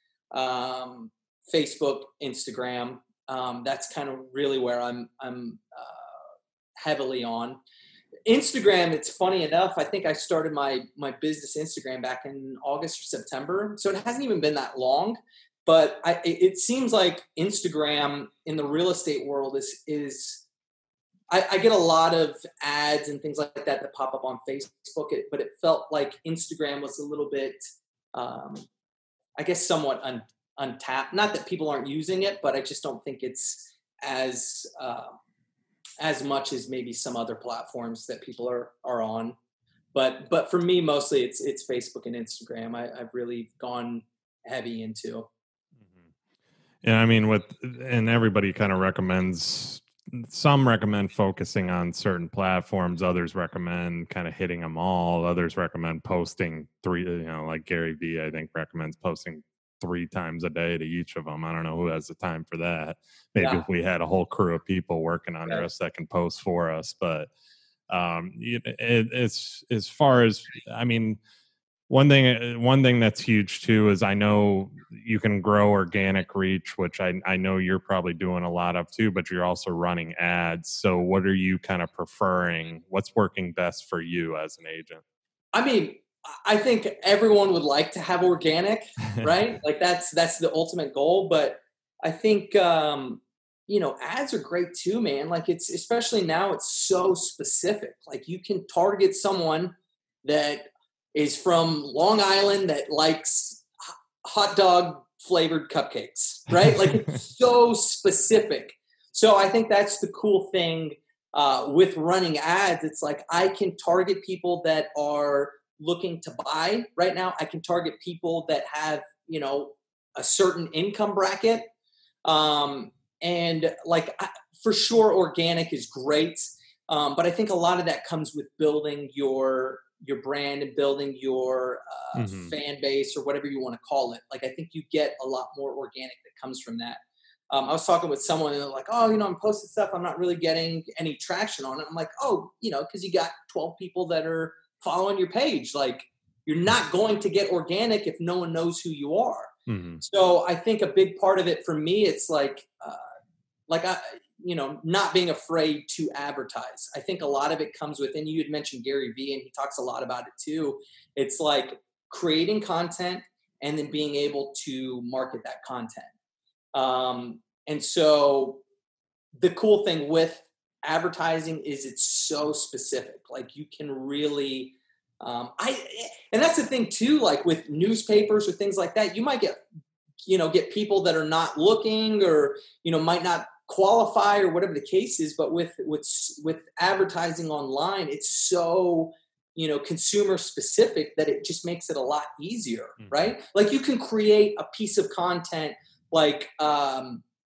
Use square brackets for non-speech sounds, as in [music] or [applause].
Um, Facebook, Instagram. Um, that's kind of really where I'm I'm uh, heavily on. Instagram. It's funny enough. I think I started my my business Instagram back in August or September, so it hasn't even been that long. But I, it seems like Instagram in the real estate world is is I, I, get a lot of ads and things like that that pop up on Facebook, but it felt like Instagram was a little bit, um, I guess, somewhat un, untapped. Not that people aren't using it, but I just don't think it's as uh, as much as maybe some other platforms that people are are on. But but for me, mostly it's it's Facebook and Instagram. I, I've really gone heavy into. Mm-hmm. Yeah, I mean, with and everybody kind of recommends some recommend focusing on certain platforms others recommend kind of hitting them all others recommend posting three you know like gary vee i think recommends posting three times a day to each of them i don't know who has the time for that maybe yeah. if we had a whole crew of people working under us that can post for us but um it, it's as far as i mean one thing uh, one thing that's huge too is i know you can grow organic reach which I, I know you're probably doing a lot of too but you're also running ads. So what are you kind of preferring? What's working best for you as an agent? I mean i think everyone would like to have organic [laughs] right? Like that's that's the ultimate goal but i think um you know ads are great too man. Like it's especially now it's so specific. Like you can target someone that is from Long Island that likes hot dog flavored cupcakes, right? like it's [laughs] so specific. So I think that's the cool thing uh, with running ads. It's like I can target people that are looking to buy right now. I can target people that have, you know, a certain income bracket. Um, and like I, for sure, organic is great. Um, but I think a lot of that comes with building your your brand and building your uh, mm-hmm. fan base or whatever you want to call it. Like I think you get a lot more organic that comes from that. Um, I was talking with someone and they're like, "Oh, you know, I'm posting stuff. I'm not really getting any traction on it." I'm like, "Oh, you know, because you got 12 people that are following your page. Like, you're not going to get organic if no one knows who you are." Mm-hmm. So I think a big part of it for me, it's like, uh, like I, you know, not being afraid to advertise. I think a lot of it comes within. You had mentioned Gary Vee, and he talks a lot about it too. It's like creating content and then being able to market that content. Um, and so the cool thing with advertising is it's so specific. Like you can really um, I and that's the thing too. Like with newspapers or things like that, you might get you know get people that are not looking or you know might not qualify or whatever the case is. But with with with advertising online, it's so you know consumer specific that it just makes it a lot easier, mm-hmm. right? Like you can create a piece of content like um,